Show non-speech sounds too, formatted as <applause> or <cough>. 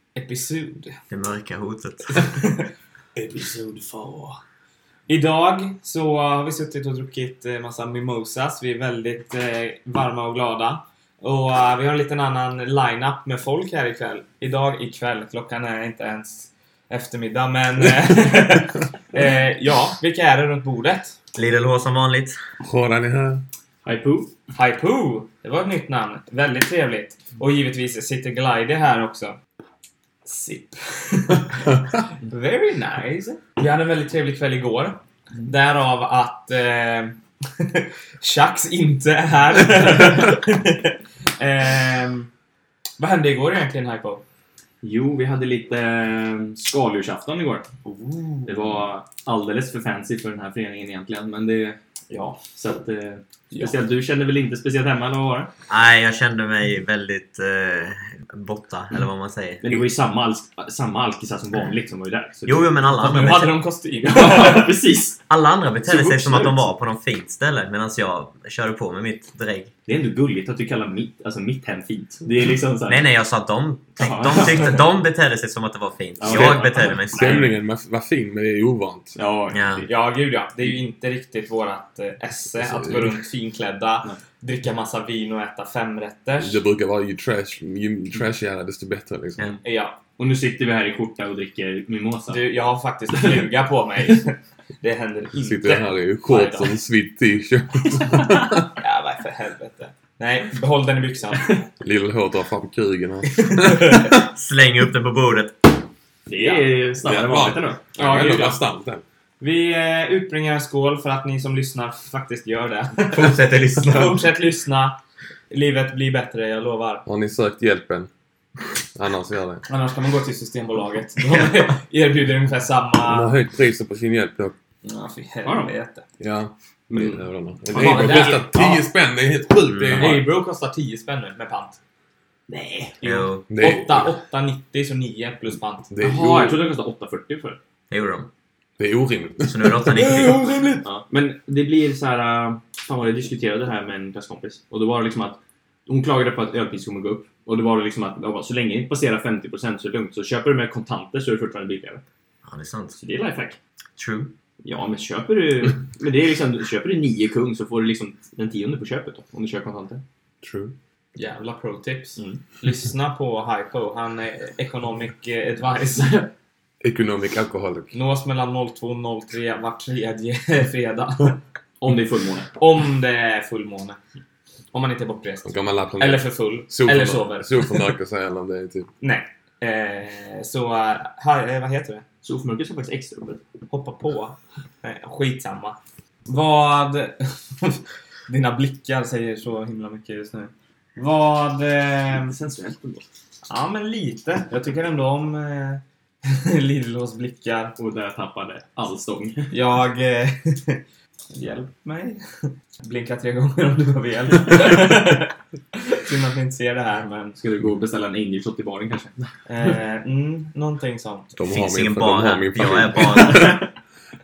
Episod. Det <laughs> mörka hotet. Episod 4. Idag så har vi suttit och druckit eh, massa mimosas. Vi är väldigt eh, varma och glada. Och eh, vi har en liten annan line-up med folk här ikväll. Idag ikväll. Klockan är inte ens eftermiddag men... Eh, <laughs> eh, ja, vilka är det runt bordet? Lidl H som vanligt. Håran är här. Haipu. Haipu! Det var ett nytt namn. Väldigt trevligt. Och givetvis sitter Glide här också. Sip. <laughs> Very nice. Vi hade en väldigt trevlig kväll igår. Därav att eh, <laughs> Chax inte är här. <laughs> Ehm, vad hände igår egentligen, Haipo? Jo, vi hade lite eh, skaldjursafton igår. Det var alldeles för fancy för den här föreningen egentligen, men det... Ja, så att... Eh, speciellt du kände väl inte speciellt hemma, eller vad var det? Nej, jag kände mig väldigt eh, borta, eller vad man säger. Men det var ju samma, alk- samma alkisar som vanligt som var ju där. Så Jo, jo men alla andra, Nu hade bete- de kostym. <laughs> Ja, precis! alla andra betedde Så sig som att de vuxna var på någon fint ställe medan jag körde på med mitt drägg. Det är ändå gulligt att du kallar mitt, alltså mitt hem fint. Det är liksom så här, Nej, nej, jag sa att de, tänk, Ja. de tyckte de betedde sig som att det var fint. Ja, Jag okej. betedde mig så. Stämningen var- var fin, men det är ovant. Ja, Ja. Ja, gud ja. Det är ju inte riktigt vårat eh, esse att gå runt finklädda, Nej. dricka massa vin och äta femrätters. Det brukar vara ju trash. Ju trashigare desto bättre liksom. Ja. Ja, Och nu sitter vi här i skjorta och dricker mimosa. du, jag har faktiskt fluga på mig. Det händer inte. Sitter jag här i shorts och en svit t-shirt. Ja, vad för helvete. Nej, behåll den i byxan. Lilla H drar fram kugen här. Släng upp den på bordet. Det är snabbare än vanligt ändå. Ja, det det är är ändå bra. bastant den. Vi eh, utbringar en skål för att ni som lyssnar faktiskt gör det. Fortsätter lyssna. Fortsätt lyssna. Livet blir bättre, jag lovar. Har ni sökt hjälpen? Annars gör det. Annars kan man gå till Systembolaget. De erbjuder ungefär De har samma... höjt priset på sin hjälp dock. Ja, fy helvete. Ja. Mm. Lilla H, då. Det Vad fan, är det Mm. där- kostar 10 spänn. Det är helt sjukt. Det är- Abro kostar 10 spänn nu med pant. Nej. <laughs> Jo, Det är- 8, 8,90 så 9 plus pant. Det är, Jaha, jag o- trodde det kostade 8,40 för det. det gjorde de. det är orimligt. Så nu är det 890. orimligt! Ja, men det blir så här... äh, Fan vad jag diskuterade det här med en klasskompis. Och då var det liksom att hon klagade på att ölpriset kommer gå upp. Och då var det liksom att jag bara, så länge det inte passerar 50% så är det lugnt. Så köper du med kontanter så är det fortfarande billigare. Ja, det är sant. Så det är lifehack. True. Ja, men <laughs> köper du... Men det är liksom, köper du nio kung så får du liksom den tionde på köpet då, om du kör kontanter. True. Jävla pro-tips. Mm. Lyssna på Hypo. Han är economic eh, advice. Economic alcoholic. Nås mellan 02 och 03 var tredje <laughs> fredag. Om det är fullmåne. Om det är fullmåne. Om man inte är bortrest. En gammal lapp. Eller för full. Eller sover. Solförmörkelse sig eller om det är typ... Nej. Eh, så, eh, här, eh, vad heter det? Så oförmörkelse är faktiskt extra uppe. Hoppa på. Eh, skitsamma. Vad... <laughs> Dina blickar säger så himla mycket just nu. Vad... Eh, Sensuellt ändå. ja, men lite. Jag tycker ändå om eh, <laughs> Lillås blickar. Och där tappade all stång. Jag... Eh, <laughs> hjälp mig. <laughs> Blinka tre gånger om du behöver hjälp. Synd att ni inte ser det här, men... Ska du gå och beställa en angelshot i baren kanske? Eh, mm, någonting sånt. De Det har finns min, ingen de bar har här. min Jag är familj. barn.